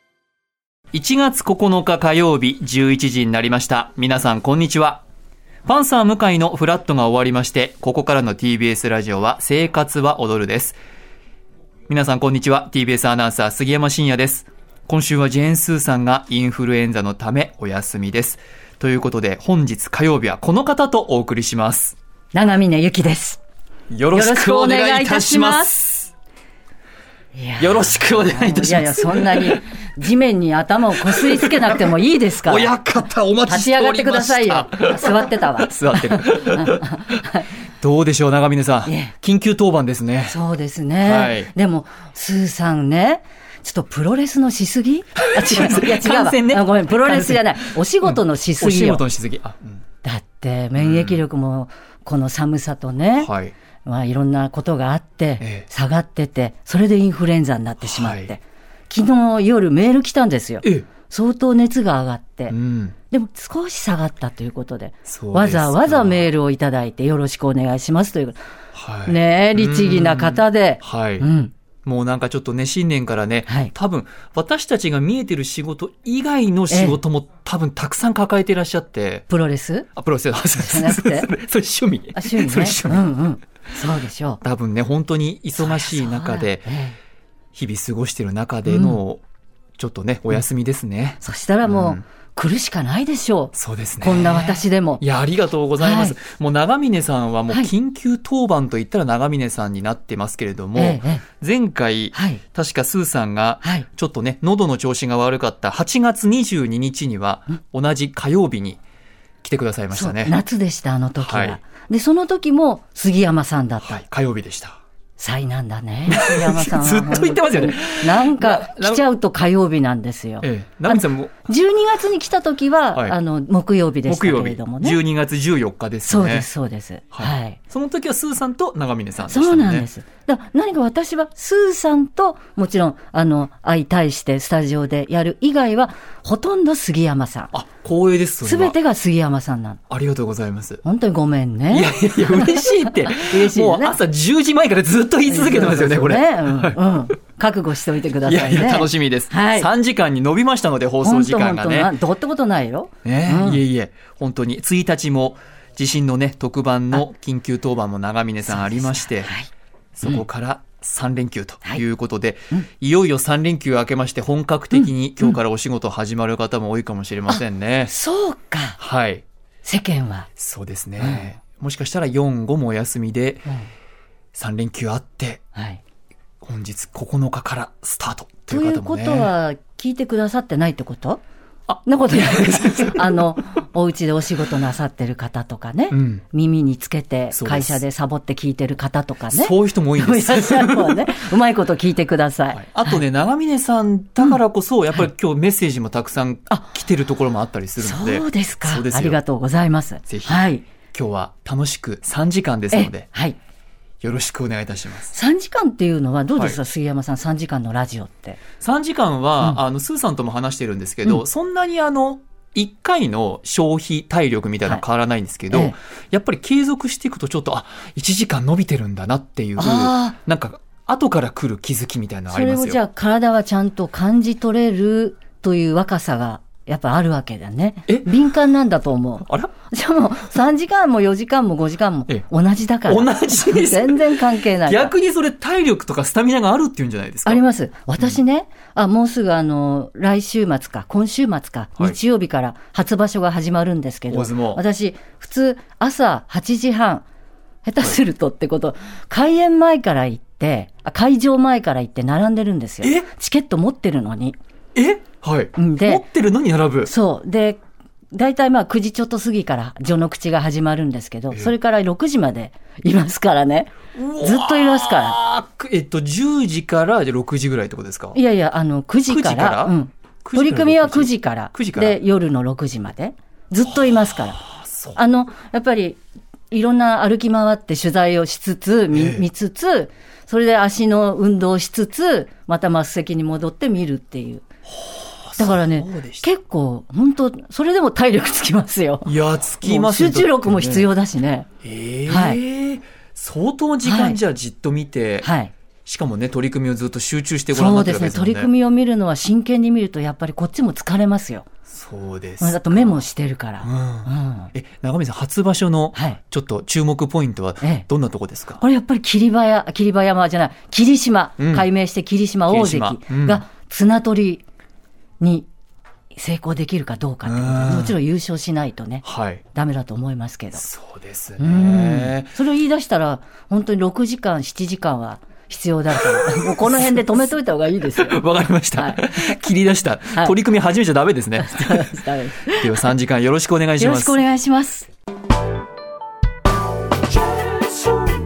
1月9日火曜日11時になりました皆さんこんにちはパンサー向井のフラットが終わりましてここからの TBS ラジオは生活は踊るです皆さんこんにちは TBS アナウンサー杉山真也です今週はジェーン・スーさんがインフルエンザのためお休みですということで本日火曜日はこの方とお送りします長峰ゆきです。よろしくお願いいたしますいやよろしくお願いいたしますいやいや、そんなに地面に頭をこすりつけなくてもいいですから。親方お待ち立しちて上がおってりくまだしたさいよ。座ってたわ。座ってる。 どうでしょう、長峰さんいえ。緊急当番ですね。そうですね。はいでも、スーさんね、ちょっとプロレスのしすぎあ、違う。いや、違う感わ。染ねあごめん、プロレスじゃない。お仕事のしすおぎ仕よ。事のしすぎ。あ、うんだって、免疫力も、この寒さとね、はい。まあ、いろんなことがあって、ええ下がってて、それでインフルエンザになってしまって、はい昨日夜メール来たんですよ。え相当熱が上がって、うん。でも少し下がったということで、そうわですかざわざメールをいただいてよろしくお願いしますという、はい。ねえ、律儀な方で、はい。うん、もうなんかちょっとね、新年からね、はい多分、私たちが見えてる仕事以外の仕事も多分たくさん抱えていらっしゃって、プロレスあ、プロレスじゃなくてそれ趣味。あ、趣味ね。 それ趣味。うんうん。そうでしょう。多分ね、本当に忙しい中でそ、うだええ日々過ごしてる中での、ちょっとね、お休みですね。そしたらもう、うん来るしかないでしょう。そうですね。こんな私でもい。や、ありがとうございます。はもう長峰さんはもうはい緊急当番といったら長峰さんになってますけれども、ええええ前回、はい。確かスーさんが、はい。ちょっとね、喉の調子が悪かった8月22日には、同じ火曜日に来てくださいましそたう、ね。夏でした、あの時は。はいで、その時も杉山さんだった。はい、火曜日でした。災難だね、杉山さん は。ずっと言ってますよね。なんか、来ちゃうと火曜日なんですよ。ええ、長峰さんも12月に来た時は、はいあの、木曜日でした木け曜れ日、どもね。 12月14日ですそようね。です、そうです。はい。その時はスーさんと長峰さんでしたそね。うなんで。す。だから何か私は、スーさんと、もちろん、あの、相対してスタジオでやる以外は、ほとんど杉山さん。あ、光栄です、そすれべは。てが杉山さんなの。ありがとうございます。本当にごめんね。いやいやいや、嬉しいって。嬉しいよねもう朝10時前からずっと言い続けてますよね、これ。ねうん、うん。覚悟しておいてくだいさやいいね。や、楽しみです。はい3時間に伸びましたので、放送本時当間本が当ね。などうってことないよ。ねうんいえいえ、本当に。1日も、地震のね、特番の緊急当番も長峰さんありまして、はい。そこから3連休とはいいうことで、いよいよ3連休明けまして、本格的に今日からお仕事始まる方も多いかもしれませんね。そうか、はい。世間は。そうですね。もしかしたら4、5もお休みで、3連休あって、はい。本日9日からスタートといという方うもこね。とは、聞いてくださってないってことあなことないです。 あの、お家でお仕事なさってる方とかね、うん耳につけてそうです会社でサボって聞いてる方とかね、そういう人も多いんでいらっす。しゃるの はね、うまいこと聞いてください。はいあとね、長峰さんだからこそ、やっぱり今日メッセージもたくさん来てるところもあったりするので、そうですかそうですよありがとうございます。ぜひはい。今日は楽しく3時間ですのでえ、はい。よろしくお願いいたします。 3時間っていうのはどうですか、は杉山さん、3時間のラジオって。 3時間は、あの、スーさんとも話してるんですけど、うそんなにあの、1回の消費体力みたいなのは変わらないんですけど、はいええやっぱり継続していくとちょっと、あ、1時間伸びてるんだなっていう、あなんか、後から来る気づきみたいなのあそりれまをすじゃよ。あ体はちゃんと感じ取れるという若さがやっぱあるわけだね。え敏感なんだと思う。あら じゃあもう3時間も4時間も5時間もええ同じだから。同じです 全然関係ない。逆にそれ体力とかスタミナがあるっていうんじゃないですか。あります。私ね、あ、もうすぐあの、来週末か、今週末か、はい日曜日から初場所が始まるんですけど、大相撲私、普通、朝8時半、下手するとってこと、開演前から行って、あ会場前から行って並んでるんですよえ。チケット持ってるのに。えはい。うんで持ってるのに並ぶ。そう。で、大体まあ9時ちょっと過ぎから序の口が始まるんですけど、えそれから6時までいますからね。ずっといますからら。えっと、10時からじゃあ6時ぐらいってことですかいやいや、あの、9時9時から。からうん。 9時から取り組みは9時から。 9時からで、夜の6時まで。ずっといますから。あ、そう。あの、やっぱり、いろんな歩き回って取材をしつつ、見,、ええつつ、それで足の運動をしつつ、また末席に戻って見るっていう。だからねそうで、した結構、本当それでも体力つきますよ。いや、つきもうますよ集中力も必。だ要だしね。ってねええは相当時間じゃあじっと見て、はい。しかもね、取り組みをずっと集中してご覧にそなうってでるわすけですね。もんね。取り組みを見るのは真剣に見ると、やっぱりこっちも疲れますよ。そうですか。だとメモしてるから。うんうん。え、長見さん、初場所のはい、ちょっと注目ポイントはええ、どんなとこですか、これやっぱり霧馬山、霧馬山じゃない、霧島、うん改名して霧島大関霧島うんが綱取りに成功できるかどうかってことうんもちろん優勝しないとね、はい。ダメだと思いますけど。そうですうんね。。それを言い出したら、本当に6時間、7時間は必要だから、 もうこの辺で止めといた方がいいですよ。わかりました。はい 切り出した。い 取り組み始めちゃダメですね。ダメですでは3時間よろしくお願いしよまろすしくお。願いします。